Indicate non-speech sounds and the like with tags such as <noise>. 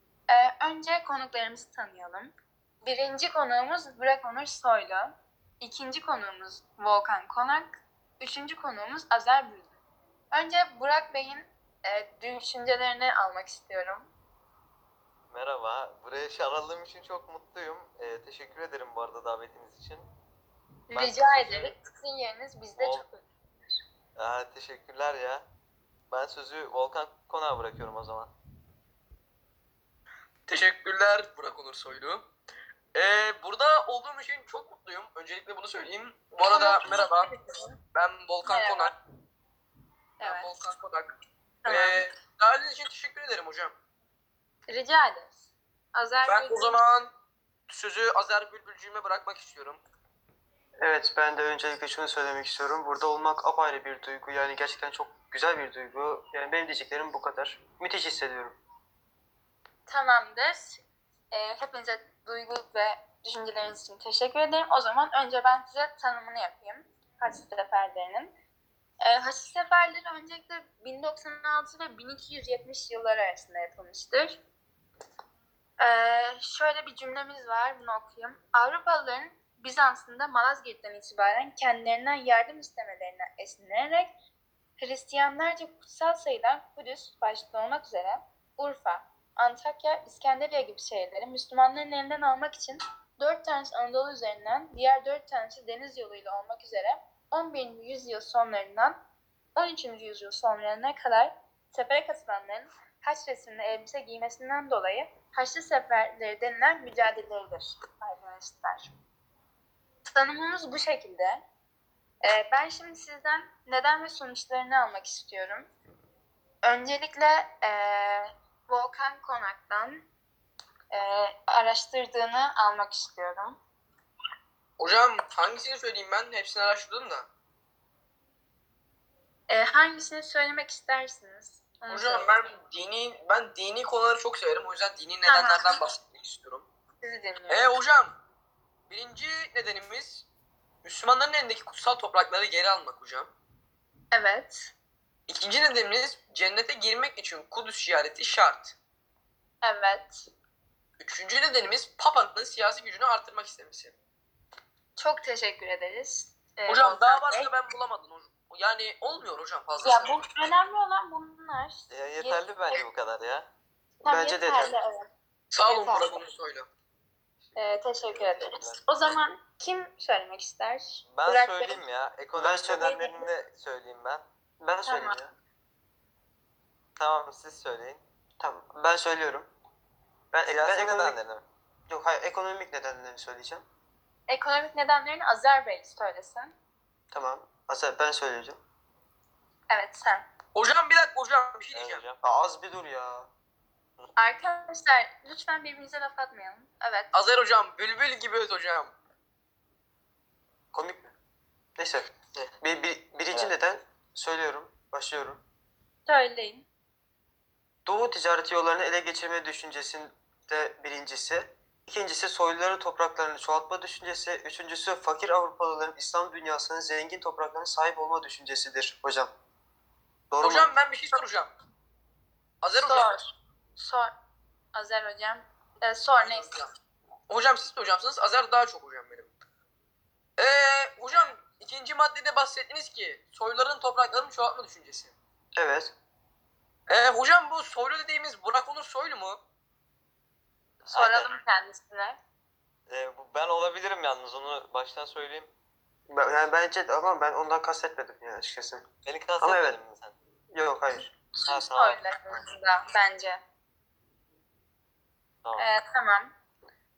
Ee, önce konuklarımızı tanıyalım. Birinci konuğumuz Burak Onur Soylu. İkinci konuğumuz Volkan Konak. Üçüncü konuğumuz Azer Bülbül. Önce Burak Bey'in e, düşüncelerini almak istiyorum. Merhaba, buraya çağrıldığım için çok mutluyum. Ee, teşekkür ederim bu arada davetiniz için. Ben Rica teşekkür ederiz. ederim. Sizin yeriniz bizde Ol- çok önemli. Aa, Ee, teşekkürler ya. Ben sözü Volkan Konağa bırakıyorum o zaman. Teşekkürler Burak Onur Soylu. Ee, burada olduğum için çok mutluyum. Öncelikle bunu söyleyeyim. Bu arada merhaba. Ben Volkan Merhaba. Konak. Ben Evet. Volkan Konak. Tamam. Ee, davetiniz için teşekkür ederim hocam. Rica ederiz. Azer Ben Bülbül- o zaman sözü Azer Bülbülcüğüme bırakmak istiyorum. Evet ben de öncelikle şunu söylemek istiyorum. Burada olmak apayrı bir duygu. Yani gerçekten çok güzel bir duygu. Yani benim diyeceklerim bu kadar. Müthiş hissediyorum. Tamamdır. Ee, hepinize duygu ve düşünceleriniz için teşekkür ederim. O zaman önce ben size tanımını yapayım. Haçlı Seferlerinin. Ee, Haçlı Seferleri öncelikle 1096 ve 1270 yılları arasında yapılmıştır. Ee, şöyle bir cümlemiz var, bunu okuyayım. Avrupalıların Bizans'ında Malazgirt'ten itibaren kendilerinden yardım istemelerine esinlenerek Hristiyanlarca kutsal sayılan Kudüs başta olmak üzere Urfa, Antakya, İskenderiye gibi şehirleri Müslümanların elinden almak için dört tanesi Anadolu üzerinden, diğer dört tanesi deniz yoluyla olmak üzere 11. yüzyıl sonlarından 13. yüzyıl sonlarına kadar sefere katılanların haç resimli elbise giymesinden dolayı haçlı seferleri denilen mücadeleleridir arkadaşlar. Tanımımız bu şekilde. Ee, ben şimdi sizden neden ve sonuçlarını almak istiyorum. Öncelikle ee, Volkan Konak'tan e, araştırdığını almak istiyorum. Hocam hangisini söyleyeyim ben? Hepsini araştırdım da. E, hangisini söylemek istersiniz? Onu Hocam söyleyin. ben dini ben dini konuları çok severim. O yüzden dini nedenlerden <laughs> bahsetmek istiyorum. sizi dinliyorum. Ee hocam, birinci nedenimiz Müslümanların elindeki kutsal toprakları geri almak hocam. Evet, İkinci nedenimiz cennete girmek için Kudüs ziyareti şart. evet. Üçüncü nedenimiz Papa'nın siyasi gücünü artırmak istemesi. Çok teşekkür ederiz. e, Hocam Volkan daha Bey. başka ben bulamadım. hocam. Yani olmuyor hocam fazla. Ya bu önemli olan bunlar. Ya, yeterli bence bu kadar ya. Tam Bence de yeterli, yeterli. evet. Sağ olun Yeter. Burak Onur Soylu. E, teşekkür ederiz. O zaman kim söylemek ister? Ben Burak Bey. söyleyeyim ya. Ben Ekonomik söyleyeyim. nedenlerini de söyleyeyim ben. Ben söyleyeyim ya. Tamam siz söyleyin. Tamam. Ben söylüyorum. Ben, Siyasi ben ekonomik, nedenlerini mi? yok, hayır, ekonomik nedenlerini söyleyeceğim. Ekonomik nedenlerini Azer Bey söylesin. Tamam. Aslında ben söyleyeceğim. Evet sen. Hocam bir dakika hocam bir şey Evet diyeceğim. hocam. Aa, az bir dur ya. Arkadaşlar lütfen birbirinize laf atmayalım. Evet. Azer hocam bülbül gibi öt hocam. Komik mi? Neyse. Evet. Bir, bir- birinci Evet. neden söylüyorum. Başlıyorum. Söyleyin. Doğu ticareti yollarını ele geçirme düşüncesinde birincisi, ikincisi soyluların topraklarını çoğaltma düşüncesi, üçüncüsü fakir Avrupalıların İslam dünyasının zengin topraklarına sahip olma düşüncesidir hocam. Doğru mu? Hocam ben bir şey soracağım. Azer hocam. Sor. Sor. Azer hocam. Ee, sor neyse. Hocam siz de hocamsınız. Azer daha çok hocam benim. Ee, hocam ikinci maddede bahsettiniz ki soyluların topraklarını çoğaltma düşüncesi. Evet. Ee, hocam bu soylu dediğimiz Burak Onur soylu mu? Soralım kendisine. Ee, bu- ben olabilirim yalnız onu baştan söyleyeyim. Ben, yani bence ama ben ondan kastetmedim yani açıkçası. Beni kastetmedin evet. mi sen? Yok hayır. Ha, tamam. Soylarında bence. Tamam. Ee, tamam.